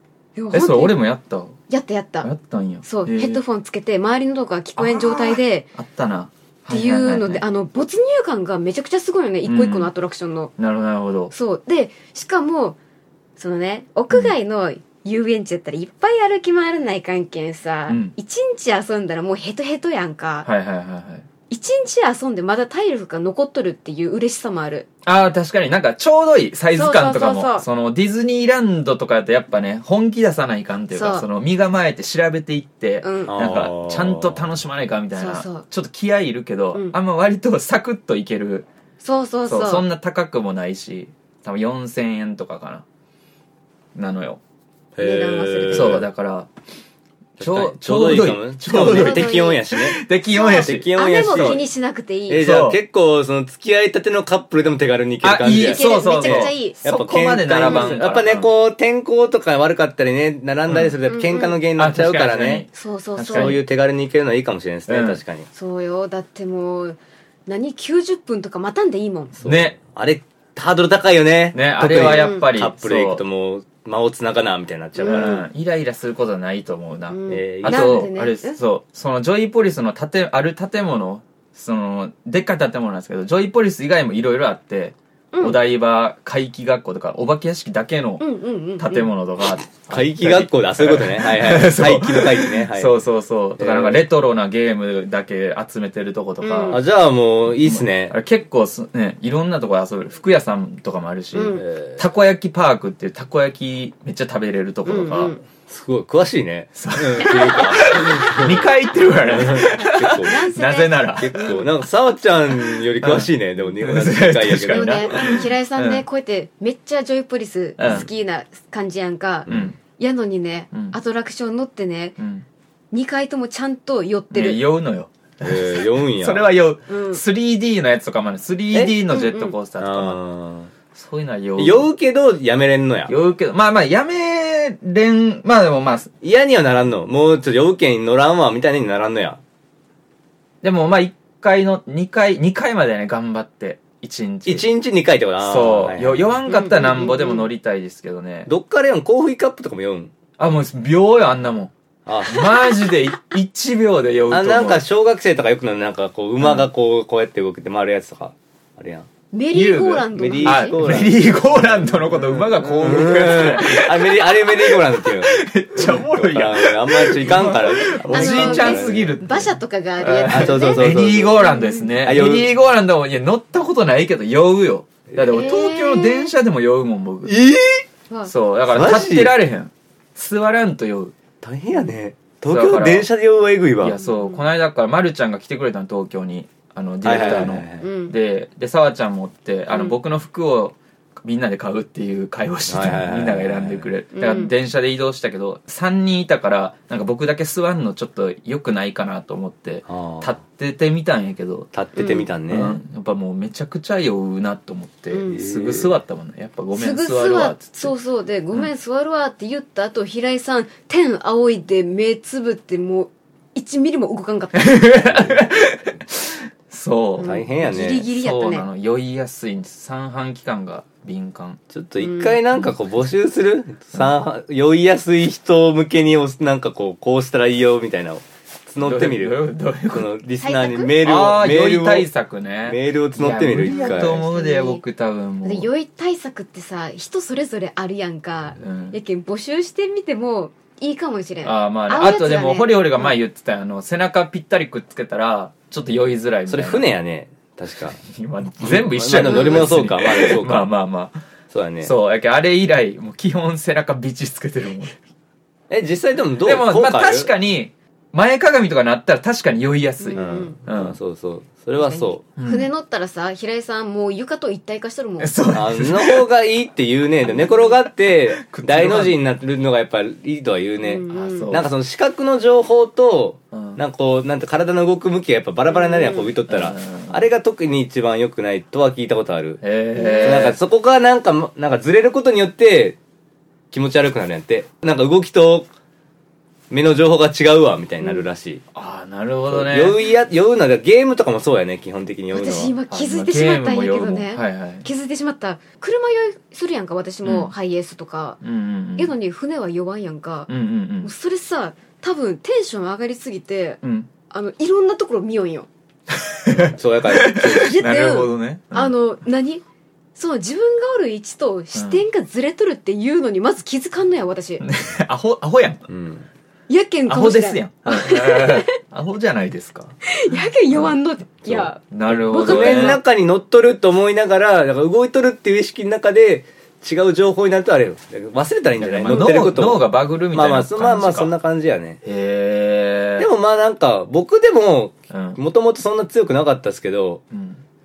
でもえ、それ俺も。もやった。やったややった。ったんや。そう、へえヘッドフォンつけて、周りのとこが聞こえん状態で、あったな。っていうので、はははあの、没入感がめちゃくちゃすごいよね、一個一個のアトラクションの。いなるほど、なるほど。そう。で、しかも、そのね、屋外の遊園地だったらいっぱい歩き回らない関係さうん、一、日遊んだらもうヘトヘトやんか。はいはいはいはい。一、日遊んでまだ体力が残っとるっていう嬉しさもある。ああ、確かになんかちょうどいいサイズ感とかそうそうそうそも。うそのディズニーランドとかだとやっぱね、本気出さないかんっていうそか、うその身構えて調べていって、うん。あなんかちゃんと楽しまないかみたいな。そうそうちょっと気合いいるけど、うんあんま割とサクッといける。そうそうそう。そんな高くもないし、多分4000円とかかな。なのよ。値段忘れてへえーたそう、だから、ちちょょうちょうどいいかもね。ちちょょうどういいどいい。適温やしね。適温やし。適温雨やし。も気にしなくていえい。ー、じゃそうあ結構、その、付き合いたてのカップルでも手軽に行けるあ、感いじいや。いけるそうそうそう。めちゃくちゃいいそこまで並ばんうかんら。やっぱね、こう、天候とか悪かったりね、並んだりするとうん喧嘩の原因になっちゃうからね。そうそう確そかう。にそういう手軽に行けるのはいいかもしれないですね、うん確かに。そうよ。だってもう、何 ?90 分とか待たんでいいもん。そうね。あれ、ハードル高いよね。ね、あ特にれはやっぱり、カップルで行くとそうもう、間を繋がな、みたいになっちゃううから。ん、イライラすることはないと思うな。うんえーあなんと、でね、あれえです、そう、そのジョイポリスの建、ある建物、その、でっかい建物なんですけど、ジョイポリス以外もいろいろあって、うんお台場怪奇学校とか、お化け屋敷だけのうんうんうんうん。建物とか、怪奇学校だ、そういうことね。はいはい。 そう怪奇の怪奇ね。はい。そうそうそう、とかなんかレトロなゲームだけ集めてるとことか、うんあ、じゃあもう、いいっすねあ。れ結構すね、いろんなとこで遊べる。服屋さんとかもあるし、うんえーたこ焼きパークっていうたこ焼きめっちゃ食べれるとことか、うんうんすごい、詳しいね。そううん、っていうか、 2回行ってるからね。結構。男性 ねなぜなら。結構、なんか、さわちゃんより詳しいね。でも、日本語うん世界や確かけでどもになね、平井さんね、うんこうやってめっちゃジョイポリス好きな感じやんか。うん。やのにね、うんアトラクション乗ってね、うん。 2回ともちゃんと寄ってる。ね、酔うのよ。えー、酔うんや。それは酔う。うん 3D のやつとかもある。3D のジェットコースターとかもある。あそういうのは酔ーう。酔うけど、やめれんのや。酔うけど、まあまあ、やめれん、まあでもまあ、嫌にはならんの。もうちょっと酔うけん乗らんわ、みたいにならんのや。でもまあ1回の、2回、2回までね、頑張って。1日。一日二回ってことな。そう、はいはいよ酔わんかったらなんぼでも乗りたいですけどね。どっから酔うんコーヒーカップとかも酔うん。あ、もう秒よ、あんなもん。あ、 マジでい1秒で酔うとあ思う。なんか小学生とかよくのなんかこう、馬がこう、こうやって動けて回るやつとか。あれやん。メリーゴーランドのメリあーゴ話ーメリーゴーランドのこと馬がこう動くやあメリあれメリーゴーランドっていう。つ。めっちゃおもろいやん。 あんまちょいかんから。おじいちゃんすぎるって。馬車とかがあるやつ、ね。あそうそうそうメリーゴーランドですね。あメ酔うリーゴーランドも、いや、乗ったことないけど酔うよ。だって俺東京の電車でも酔うもん、僕。ええわそう、だからマジ立ってられへん。座らんと酔う。大変やね。東京の電車で酔うはえぐいわ。いや、そう、この間だから、まるちゃんが来てくれたの、東京に。あの、ディレクターの。うん。で、で、さわちゃんもおって、あの、うん僕の服をみんなで買うっていう会話してはいはいはいた。はいみんなが選んでくれる。うんだから、電車で移動したけど、3人いたから、なんか僕だけ座んのちょっと良くないかなと思って、あ立ーっててみたんやけど、立っててみたんね。うんやっぱもうめちゃくちゃ酔うなと思って、うんすぐ座ったもんね。やっぱごめすん、ぐ座る座わ、っつって。そうそうで、ごめん座るわって言った後、平井さん、天仰いで目つぶってもう、1ミリも動か んかった。そう。うん大変やねギリギリやっそたうなね。の酔いやすいんです三半規管が敏感ちょっと一回なんかこう募集する、さ酔いやすい人向けにおなんかこう、こうしたらいいよみたいなのを募ってみどういる。うどういうこことのリスナー対に策メールあを、あメ酔ールいを、対メ策ねールを募ってみる、い一や無理だ。回と思うで僕多分もうで酔い対策ってさ、人それぞれあるやんか。うんやけん募集してみてもいいかもしれん。ああまあね合うやあつだねとでもホリホリが前言ってたよあの背中ぴったりくっつけたらちょっと酔いづらいみたそいれな船やね。確か。今全部一緒やまあ乗り物そうか。まあそうまあか。まあまあ、そうだね。そうやけどあれ以来もう基本背中ビチつけてるもんえ、実際でもどうでもまあ確に。かに前かがみとかなったら確かに酔いやすい、ううんん。うんうんそうそう。それはそう。船乗ったらさ、平井さんもう床と一体化しとるもん。そうあの方がいいって言うね。でも寝転がって 口、の中大の字になってるのがやっぱいいとは言うね。うんあそうなんかその視覚の情報と、うんなんかこう、なんて体の動く向きがやっぱバラバラになるやん、こう見とったらうん。あれが特に一番良くないとは聞いたことある。えなんかそこがなんか、なんかずれることによって、気持ち悪くなるやんって。なんか動きと、目の情報が違うわ、みたいになるらしい。ああなるほどね酔いや、酔うのが、ゲームとかもそうやね、基本的に酔うのは。私今気づいてしまったんやけどね。はいはい。気づいてしまった。車酔いするやんか、私うんもハイエースとか。うんうんうん。やのに船は弱いやんか。うんうんもうそれさ、多分テンション上がりすぎて、うん。うん。あの、いろんなところ見よんよ。そう やから。でなるほどね。うんあ、の、何その自分がおる位置と視点がずれとるっていうのにまず気づかんのや、私。アホ、アホやん。うん。やけんアかホもしでれすん。やん。アホじゃないですか。やけん弱んの。いや、なるほ僕どの夢のね。中に乗っとると思いながら、なんか動いとるっていう意識の中で、違う情報になるとあれよ。忘れたらいいんじゃないまあ乗ってる脳ことを脳がバグるみまたいなあま感あ、じそか。まあまあ、そんな感じやね。へえ。でもまあなんか、僕でも、うん、もともとそんな強くなかったですけど、うん。